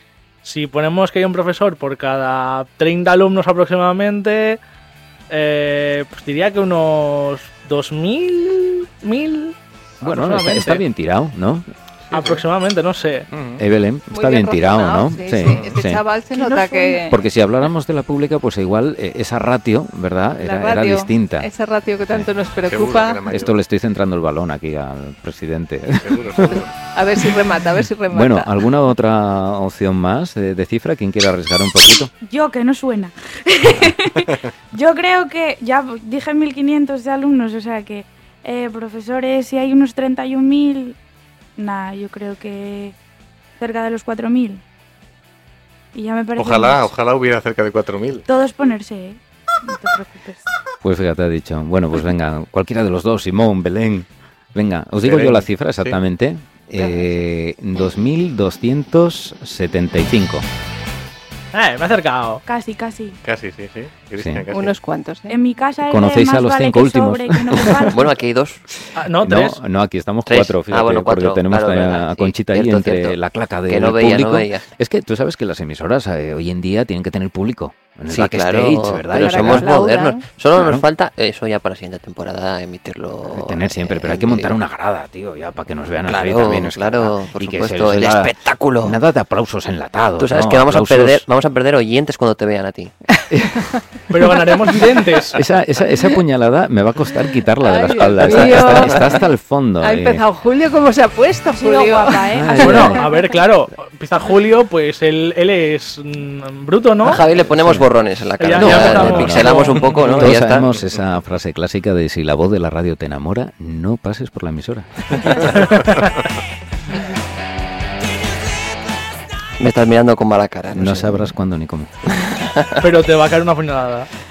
si ponemos que hay un profesor por cada 30 alumnos aproximadamente, eh, pues diría que unos 2.000, 1.000 Bueno, está, aproximadamente. está bien tirado, ¿no? aproximadamente, no sé. Ujú. Eh, Belén, Muy está bien, tirado, razonado, ¿no? Sí, sí. Este chaval se Que no nota suena. que. Porque si habláramos de la pública, pues igual eh, esa ratio, ¿verdad? Era, la era radio, distinta. Ese ratio que tanto nos Seguro que preocupa. era mayor. Esto le estoy centrando el balón aquí al presidente. Seguro, seguro. A ver si remata, a ver si remata. Bueno, ¿alguna otra opción más eh, de, cifra? ¿Quién quiere arriesgar un poquito? yo que no suena. yo creo que, ya dije 1500 de alumnos, o sea que, eh, profesores, si hay unos 31.000, nada, yo creo que cerca de los 4.000. Y ya me parece. Ojalá, más. ojalá hubiera cerca de 4.000. Todos ponerse, ¿eh? No te preocupes. Pues fíjate, ha dicho. Bueno, pues venga, cualquiera de los dos, Simón, Belén. Venga, os digo Belén, yo la cifra sí. exactamente. Eh, 2.275. Eh, me he acercado. Casi, casi. Casi, sí, sí. Cristian, casi. Unos cuantos, ¿eh? En mi casa es de Conocéis más a los vale cinco que últimos. sobre, que no que falte. Bueno, aquí hay dos. Ah, no, tres. No, aquí estamos Tres. cuatro, Ah, fíjate, bueno, cuatro, porque tenemos claro, también verdad, a sí. Conchita ahí Cierto, entre cierto. la claca de Que no veía, no público. veía. Es que tú sabes que las emisoras eh, hoy en día tienen que tener público. En el Sí, backstage, claro, ¿verdad? pero Y Para somos que aplaudan. modernos. Solo Claro. nos falta eso ya para la siguiente temporada, emitirlo. tener siempre, eh, pero hay que en montar vídeo. una grada, tío, ya para que nos vean así Claro, también. es que- claro, por y que supuesto. se El les da- espectáculo. Nada de aplausos enlatados. Tú sabes ¿no? que vamos Aplausos- a perder vamos a perder oyentes cuando te vean a ti. Pero ganaremos videntes. Esa, esa, esa puñalada me va a costar quitarla de la Ay, espalda. Dios Está, está- mío. está hasta el fondo. Ha eh. empezado Julio, ¿cómo se ha puesto, Ha sido Julio? guapa, ¿eh? Ha Ay, sido Bueno, guapa. a ver, claro, empieza Julio, pues él, él es mm, bruto, ¿no? A Javi le ponemos borrones en la cara. Ya, ¿no? ya Le empezamos. pixelamos un poco, ¿no? Y Todos ya está. sabemos esa frase clásica de si la voz de la radio te enamora, no pases por la emisora. Me estás mirando con mala cara. No, No sé. sabrás cuándo ni cómo. Pero te va a caer una puñalada.